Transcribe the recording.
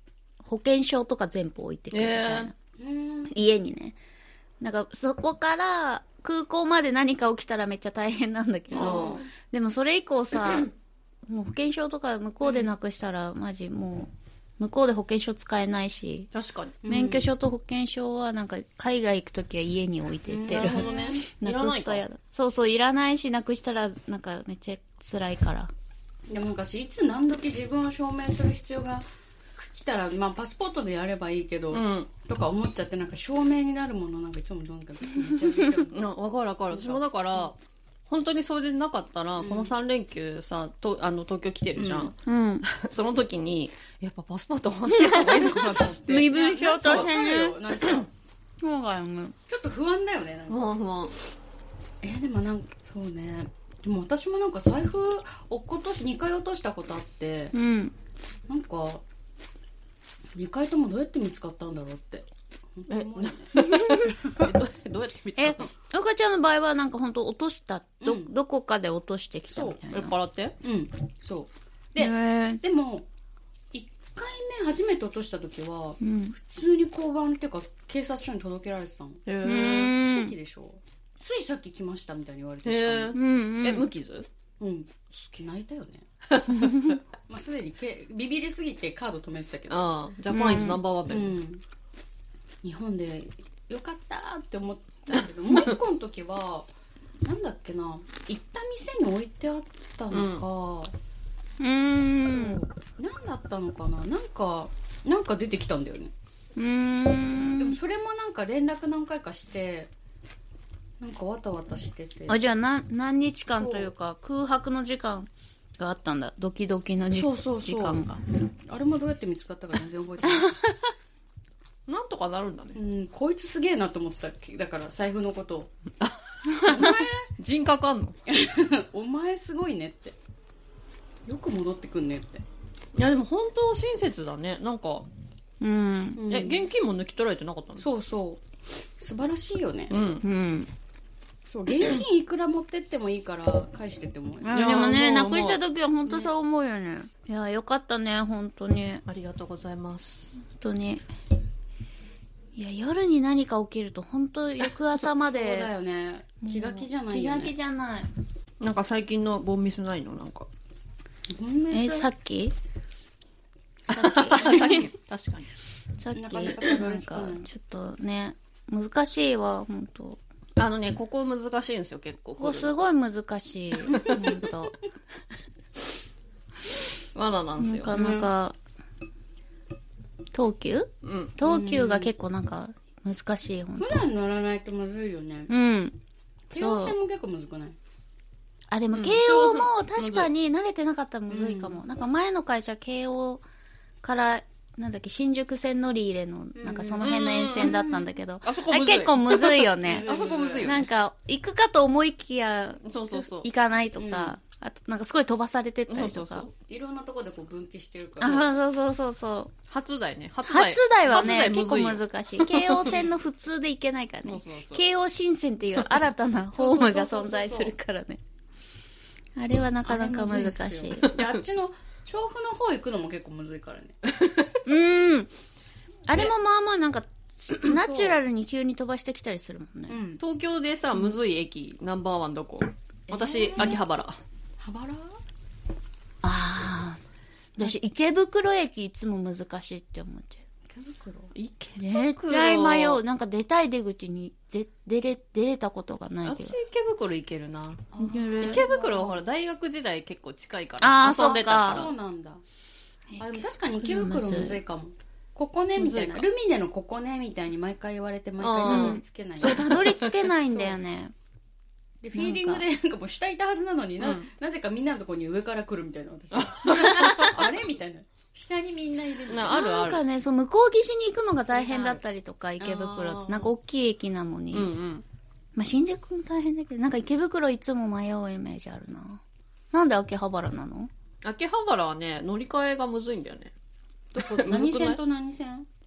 保険証とか全部置いてくるみたいな、えうん家にねなんかそこから空港まで何か起きたらめっちゃ大変なんだけど、うんでもそれ以降さもう保険証とか向こうでなくしたらマジもう向こうで保険証使えないし、確かに免許証と保険証はなんか海外行く時は家に置いてってなるるほどねい ならくなすいとかやだそうそういらないしなくしたらなんかめっちゃ辛いからでも昔いつ何時自分を証明する必要が来たらまあパスポートでやればいいけど、うんとか思っちゃってなんか証明になるものなんかいつもどんどんめちゃめちゃな分かる分かる私もだから本当にそれでなかったら、この3連休さとあの東京来てるじゃん、うんその時にやっぱパスポート持ってた方がいいのかなと思って 身分証とわかるよなんかそうだよねちょっと不安だよねなんか まあまあえーでもなんかそうねでも私もなんか財布落っことし2回落としたことあってうんなんか2回ともどうやって見つかったんだろうって本当に思うよねえどどうやって見つかえったの赤ちゃんの場合はなんか本当落としたど,、うんどこかで落としてきたみたい酔なっ払ってうんそうへでーでも1回目初めて落とした時はうん普通に交番っていうか警察署に届けられてたのへえう奇ん跡でしょついさっき来ましたみたいに言われてしへかーうんうんえ無傷もうん好き泣いたよ ねまあすでにけビビりすぎてカード止めてたけどああジャパンイズナンバーワンだよ、うん、日本でよかったって思ったけどもう一個の時はなんだっけな行った店に置いてあったのか、うん何だったのかななんかなんか出てきたんだよね、うでもんそれもなんか連絡何回かしてなんかわたわたしててあじゃあな何日間というか空白の時間があったんだドキドキのじそうそうそ時う間があれもどうやって見つかったか全然覚えて ない、なんとかなるんだねうん、こいつすげえなと思ってただから財布のことを 人格あんのお前すごいねってよく戻ってくんねって、いやでも本当親切だねなんか、うん。うんえ現金も抜き取られてなかったのそうそう素晴らしいよね、うんうん。そう現金いくら持ってってもいいから返してってもいやでもね、なもうくした時は本当そう思うよね。いや、よかったね、本当に。本ありがとうございます当に。いや、夜に何か起きると本当翌朝まそうだで。よね気が気じゃないよ気が気ねじゃない。なんか最近のボンミスないのなんかほんまにえ、そうさっき確かに確かにさっき、ななんかかなかたどり着ちかないょっとね、難しいわ、本当あのねここ難しいんですよ結構ここすごい難 しい。本当罠なんですなよかなか、東急うん東急が結構なんか難しい、ほんと普段乗らないとむずいよねうん。京王線も結構むずくないあ、でも慶応も確かに慣れてなかったらむずいかも。なんか前の会社慶応から、なんだっけ、新宿線乗り入れの、なんかその辺の沿線だったんだけど、あそこあむずい結構むずいよね。あそこ むずいよねなんか、行くかと思いきや、そうそうそう行かないとか、あとなんかすごい飛ばされてったりとそか。うそうそういろんなとこでこう分岐してるからあそうそうそうそう。初台ね初台初台はね、初結構むずいよ難しい。京王線の普通で行けないからね そうそうそ。う京王新線っていう新たなホームが存在するからね。あれはなかなか難しい。であっちの調布の方行くのも結構むずいからねうん。あれもまあまあなんか、 ナチュラルに急に飛ばしてきたりするもんね。ん東京でさむずい駅ナンバーワンどこ私、秋葉原羽原ああ。私、池袋駅いつも難しいって思ってる。池袋池絶袋対迷う。なんか出たい出口にぜ出れ、出れたことがないけ私ど。池袋行けるな行ける池袋はほら大学時代結構近いかあらー遊んでたあかそうなんだあでも確かに池袋むずいかもここねむみずたいいかなルミネのここねみたいに毎回言われて毎回たどり着けないそう、たどり着けないんだ よね。でフィーリングでなんかもう下いたはずなのにな,、うんなぜかみんなのとこに上から来るみたいな私あれみたいな下にみんないるみたらいななあるなんあかるね、そう、向こう岸に行くのが大変だったりとか、池袋っあて。ーなんか大きい駅なのに。うんうんまあ、新宿も大変だけど、なんか池袋いつも迷うイメージあるな。なんで秋葉原なの秋葉原はね乗り換えがむずいんだよねどこ何線と何線